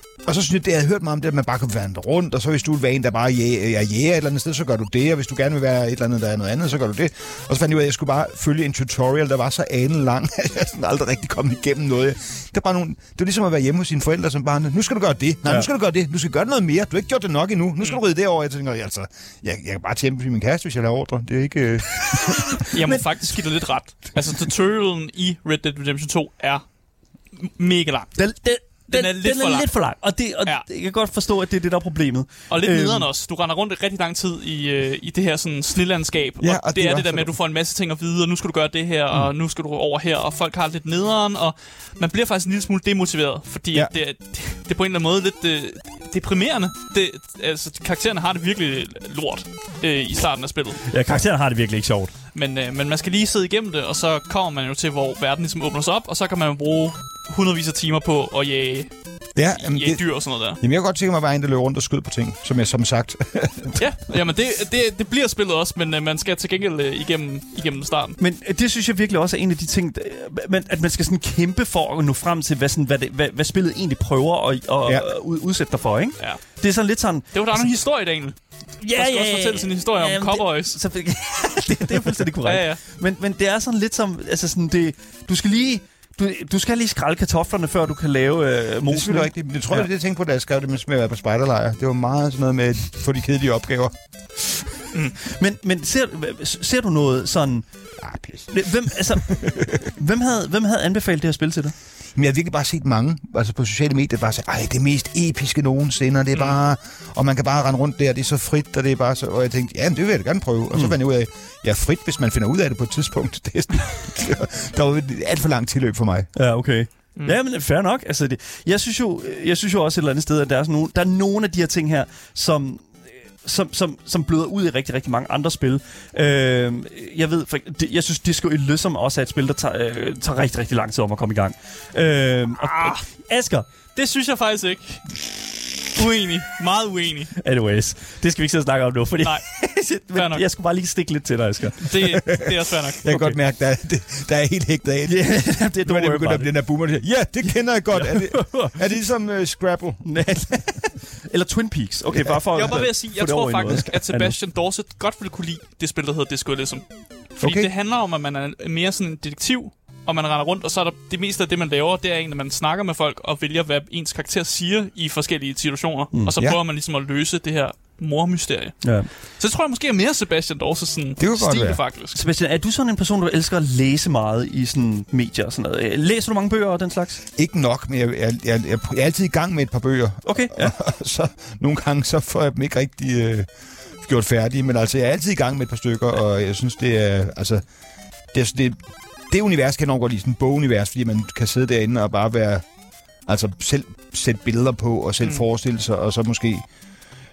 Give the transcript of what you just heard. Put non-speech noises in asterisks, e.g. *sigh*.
og så synes jeg, det jeg har hørt meget om det, at man bare kan vandre rundt, og så hvis du vil være en, der bare er jæger et eller andet sted, så gør du det, og hvis du gerne vil være et eller andet, der er noget andet, så gør du det. Og så fandt jeg ud af, at jeg skulle bare følge en tutorial, der var så ane lang, *laughs* at jeg sådan aldrig rigtig kom igennem noget. Det er bare nogle, det var ligesom at være hjemme hos sine forældre som bare, nu skal du gøre det, nej, ja. nu skal du gøre det, du skal gøre noget mere, du har ikke gjort det nok endnu, nu skal mm. du ride derover. Jeg tænker, altså, jeg, jeg kan bare tæmpe min kæreste, hvis jeg laver ordre. Det er ikke... Øh... *laughs* jeg må Men... faktisk give dig lidt ret. Altså, tutorialen i Red Dead Redemption 2 er mega lang. Den, den, den er lidt den for er lang. lidt for lang. Og, det, og Ja. jeg kan godt forstå, at det er det, der er problemet. Og lidt Øhm. nederen også. Du render rundt i rigtig lang tid i, øh, i det her sådan snelandskab. Ja, og, og det, det er det der med, at du får en masse ting at vide, og nu skal du gøre det her, mm. og nu skal du over her, og folk har lidt nederen, og man bliver faktisk en lille smule demotiveret, fordi Ja. det, er- det, *laughs* det er på en eller anden måde lidt øh, deprimerende. Det, altså, karaktererne har det virkelig lort øh, i starten af spillet. Ja, karakteren har det virkelig ikke sjovt. Men, øh, men man skal lige sidde igennem det, og så kommer man jo til, hvor verden ligesom åbner sig op, og så kan man bruge hundredvis af timer på at jage, Ja, jamen, jage det, dyr og sådan noget der. jamen, jeg kan godt tænke mig at være en, der løber rundt og skyder på ting, som jeg som sagt. Ja, jamen det, det, det bliver spillet også, men øh, man skal til gengæld øh, igennem, igennem starten. Men øh, det synes jeg virkelig også er en af de ting, at man skal sådan kæmpe for at nå frem til, hvad, sådan, hvad, det, hvad, hvad spillet egentlig prøver at, at Ja. ja. ud, udsætte dig for, ikke? Ja. Det er sådan lidt sådan... Det var der er nogle historie, Daniel. Ja, Der skal også fortælle sin historie om men cowboys. Det, så, *laughs* det, det er fuldstændig *laughs* korrekt. Ja, ja. Men, men det er sådan lidt som... Altså sådan det, du skal lige... Du, du skal lige skralde kartoflerne, før du kan lave øh, Det er mosen. selvfølgelig rigtigt. Det tror jeg, Ja. det jeg tænkte på, da jeg skrev det med at være på spejderlejr. Det var meget sådan noget med at få de kedelige opgaver. Men, men ser, ser du noget sådan... Ah, pis. Hvem, altså, hvem, havde, hvem havde anbefalet det her spil til dig? Men jeg har virkelig bare set mange, altså på sociale medier, bare siger, ej, det mest episke nogensinde, og det er bare, og man kan bare rende rundt der, det er så frit, og det er bare så, og jeg tænkte, ja, det vil jeg da gerne prøve. Og så fandt jeg ud af, jeg er frit, hvis man finder ud af det på et tidspunkt. *laughs* Det er sådan, *laughs* der var alt for langt tilløb for mig. Ja, okay. Mm. Ja, men fair nok. Altså, det, jeg, synes jo, jeg synes jo også et eller andet sted, at der er, sådan nogle, der er nogle af de her ting her, som som, som, som bløder ud i rigtig, rigtig mange andre spil. Øh, jeg ved, for, det, jeg synes, Disco Elysium også er et spil, der tager, øh, tager rigtig, rigtig lang tid om at komme i gang. Øh, og, Ah. Asger, Det synes jeg faktisk ikke. Uenig. Meget uenig. anyways, det skal vi ikke sidde og snakke om nu, fordi Nej, *laughs* men jeg skulle bare lige stikke lidt til dig, Asger. det, det er også fair nok. *laughs* Jeg kan Okay. godt mærke, der, er- det, der er helt hægtet af. *laughs* Ja, det Nu er det begyndt at blive den der boomer, ja, det kender jeg godt. Er det, er det ligesom uh, Scrabble? Eller Twin Peaks. Okay, bare for Jeg var bare ved at sige, jeg det tror faktisk, at. Sebastian Dorset godt ville kunne lide det spil, der hedder Disco Elysium. Fordi Okay. det handler om, at man er mere sådan en detektiv, og man render rundt, og så er der det meste af det, man laver, det er egentlig, at man snakker med folk og vælger, hvad ens karakter siger i forskellige situationer. Mm, og så ja. prøver man ligesom at løse det her mormysterie. Ja. Så jeg tror jeg måske er mere Sebastian Dorset sådan godt stil, være. faktisk. Sebastian, er du sådan en person, der elsker at læse meget i sådan medier og sådan noget? Øh, Læser du mange bøger og den slags? Ikke nok, men jeg, jeg, jeg, jeg, jeg er altid i gang med et par bøger. Okay, ja. *laughs* så nogle gange så får jeg dem ikke rigtig øh, gjort færdige, men altså jeg er altid i gang med et par stykker, og jeg synes det er altså det, det, det univers kan jeg nok godt lide, sådan bogunivers, fordi man kan sidde derinde og bare være altså selv sætte billeder på og selv mm. forestille sig, og så måske